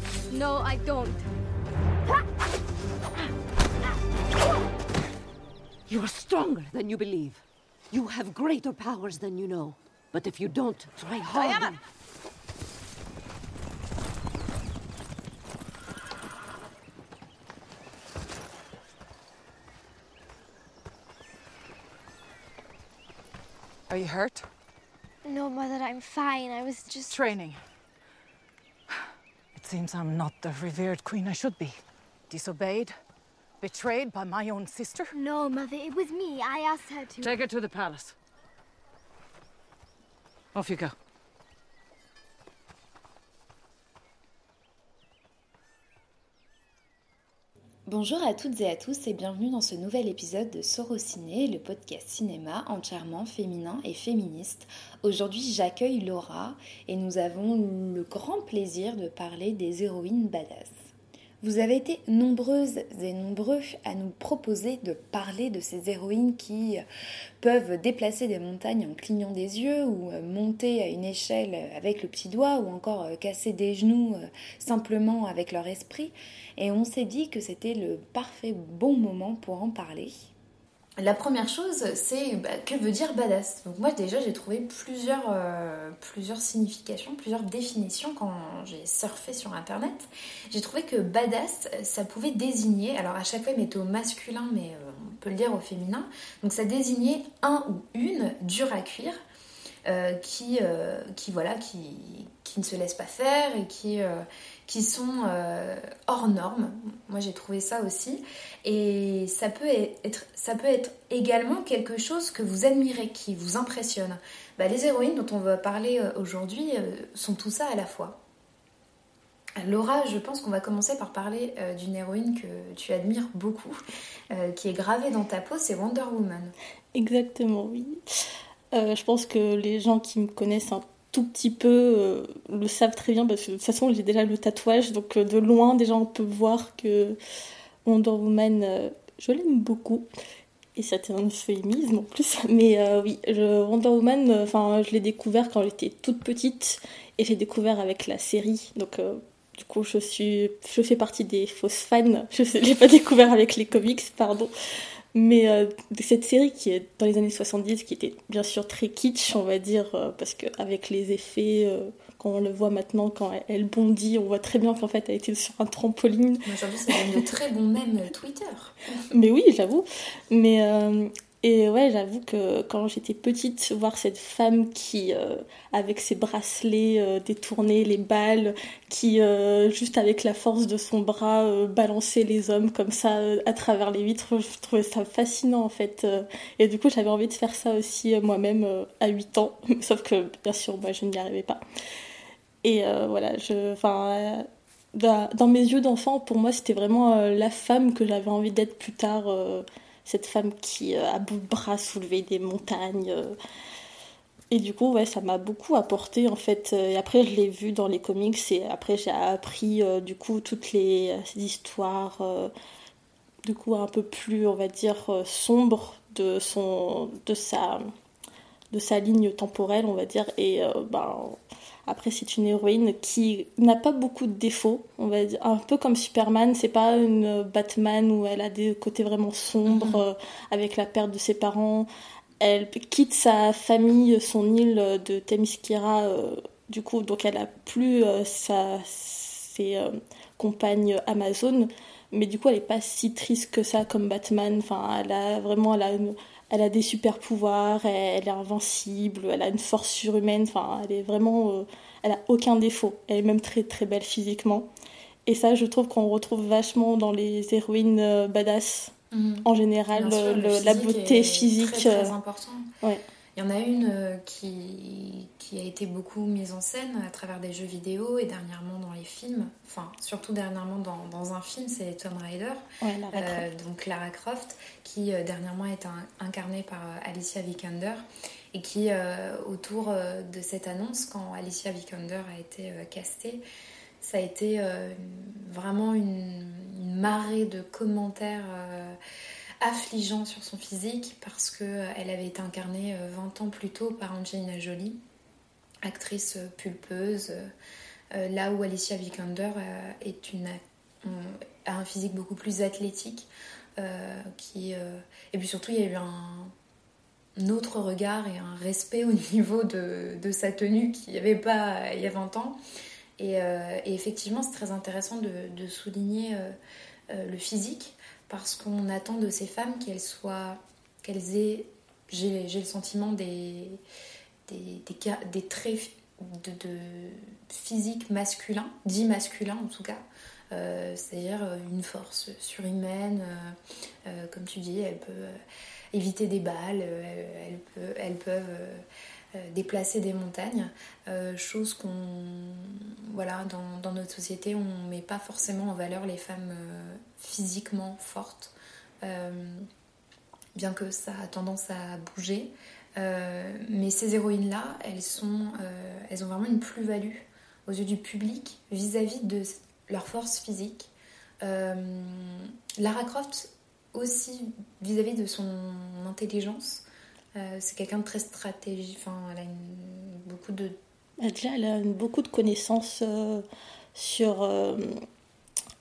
No, I don't. You are stronger than you believe. You have greater powers than you know. But if you don't try hard... Diana! Are you hurt? No, Mother, I'm fine. I was just. Training. It seems I'm not the revered queen I should be. Disobeyed, betrayed by my own sister. No, Mother, it was me. I asked her to. Take her to the palace. Off you go. Bonjour à toutes et à tous et bienvenue dans ce nouvel épisode de Sorociné, le podcast cinéma entièrement féminin et féministe. Aujourd'hui j'accueille Laura et nous avons le grand plaisir de parler des héroïnes badass. Vous avez été nombreuses et nombreux à nous proposer de parler de ces héroïnes qui peuvent déplacer des montagnes en clignant des yeux ou monter à une échelle avec le petit doigt ou encore casser des genoux simplement avec leur esprit. Et on s'est dit que c'était le parfait bon moment pour en parler. La première chose, c'est bah, que veut dire badass? Donc moi déjà j'ai trouvé plusieurs, euh, plusieurs significations, plusieurs définitions quand j'ai surfé sur internet. J'ai trouvé que badass, ça pouvait désigner, alors à chaque fois il mettait au masculin mais euh, on peut le dire au féminin, donc ça désignait un ou une dur à cuire, euh, qui, qui, voilà, qui, qui, ne se laisse pas faire et qui, euh, qui sont euh, hors normes. Moi j'ai trouvé ça aussi. Et ça peut être, ça peut être également quelque chose que vous admirez, qui vous impressionne. Bah, les héroïnes dont on va parler euh, aujourd'hui sont tout ça à la fois. Laura, je pense qu'on va commencer par parler d'une héroïne que tu admires beaucoup, qui est gravée dans ta peau, c'est Wonder Woman. Exactement, oui. Je pense que les gens qui me connaissent un tout petit peu euh, le savent très bien parce que de toute façon j'ai déjà le tatouage, donc euh, de loin déjà on peut voir que Wonder Woman, euh, je l'aime beaucoup. Et c'est un euphémisme en plus. Mais oui, je, Wonder Woman, enfin je l'ai découvert quand j'étais toute petite et j'ai découvert avec la série. Donc du coup je suis, je fais partie des fausses fans. Je ne l'ai pas découvert avec les comics, pardon. Mais euh, cette série qui est dans les années 70, qui était bien sûr très kitsch, on va dire, euh, parce qu'avec les effets, euh, quand on le voit maintenant, quand elle, elle bondit, on voit très bien qu'en fait elle était sur un trampoline. Aujourd'hui, ça donne de très bons mèmes Twitter. Mais oui, j'avoue. Mais euh, et ouais, j'avoue que quand j'étais petite, voir cette femme qui, euh, avec ses bracelets euh, détournés, les balles, qui euh, juste avec la force de son bras euh, balançait les hommes comme ça à travers les vitres, je trouvais ça fascinant en fait. et du coup, j'avais envie de faire ça aussi moi-même à 8 ans, sauf que bien sûr, moi, je n'y arrivais pas. Et voilà, je, enfin, dans, mes yeux d'enfant, pour moi, c'était vraiment la femme que j'avais envie d'être plus tard. Cette femme qui, euh, à bout de bras, soulevait des montagnes. euh. Et du coup, ouais, ça m'a beaucoup apporté, en fait. Euh, après, je l'ai vu dans les comics, et après, j'ai appris, du coup, toutes les histoires, du coup, un peu plus, on va dire, sombres de, son, de, sa, de sa ligne temporelle, on va dire. Et euh, ben, après, c'est une héroïne qui n'a pas beaucoup de défauts, on va dire. Un peu comme Superman, c'est pas une Batman où elle a des côtés vraiment sombres, euh, avec la perte de ses parents. Elle quitte sa famille, son île de Themyscira, euh, du coup, donc elle a plus sa, ses compagnes Amazon, mais du coup, elle est pas si triste que ça comme Batman. Enfin, elle a vraiment, elle a une- elle a des super pouvoirs, elle, elle est invincible, elle a une force surhumaine. Enfin, elle est vraiment, euh, elle a aucun défaut. Elle est même très très belle physiquement. Et ça, je trouve qu'on retrouve vachement dans les héroïnes euh, badass en général, Bien sûr, le- le la beauté physique. Très, très euh, important. ouais. Il y en a une qui, qui a été beaucoup mise en scène à travers des jeux vidéo et dernièrement dans les films. Enfin, surtout dernièrement dans, dans un film, c'est Tomb Raider. Ouais, Lara Euh, donc Lara Croft, qui euh, dernièrement est un- incarnée par euh, Alicia Vikander et qui, autour de cette annonce, quand Alicia Vikander a été castée, ça a été vraiment une, une marée de commentaires affligeants sur son physique parce qu'elle avait été incarnée euh, 20 ans plus tôt par Angelina Jolie. Actrice pulpeuse, là où Alicia Vikander a un physique beaucoup plus athlétique. qui, et puis surtout, il y a eu un, autre regard et un respect au niveau de, de sa tenue qu'il n'y avait pas il y a 20 ans. Et, effectivement, c'est très intéressant de, de souligner le physique parce qu'on attend de ces femmes qu'elles soient, qu'elles aient, j'ai le sentiment, des, des, traits de, de, physique masculin, dit masculin en tout cas, euh, c'est-à-dire euh, une force surhumaine, euh, comme tu dis, elles peuvent éviter des balles, elles, peuvent, elles peuvent déplacer des montagnes, chose qu'on, voilà, dans, dans, notre société, on ne met pas forcément en valeur les femmes physiquement fortes, bien que ça a tendance à bouger. Mais ces héroïnes-là, elles, sont, elles ont vraiment une plus-value aux yeux du public vis-à-vis de leur force physique. Lara Croft aussi vis-à-vis de son intelligence. c'est quelqu'un de très stratégique. Enfin, elle a beaucoup de. Déjà, elle a beaucoup de connaissances sur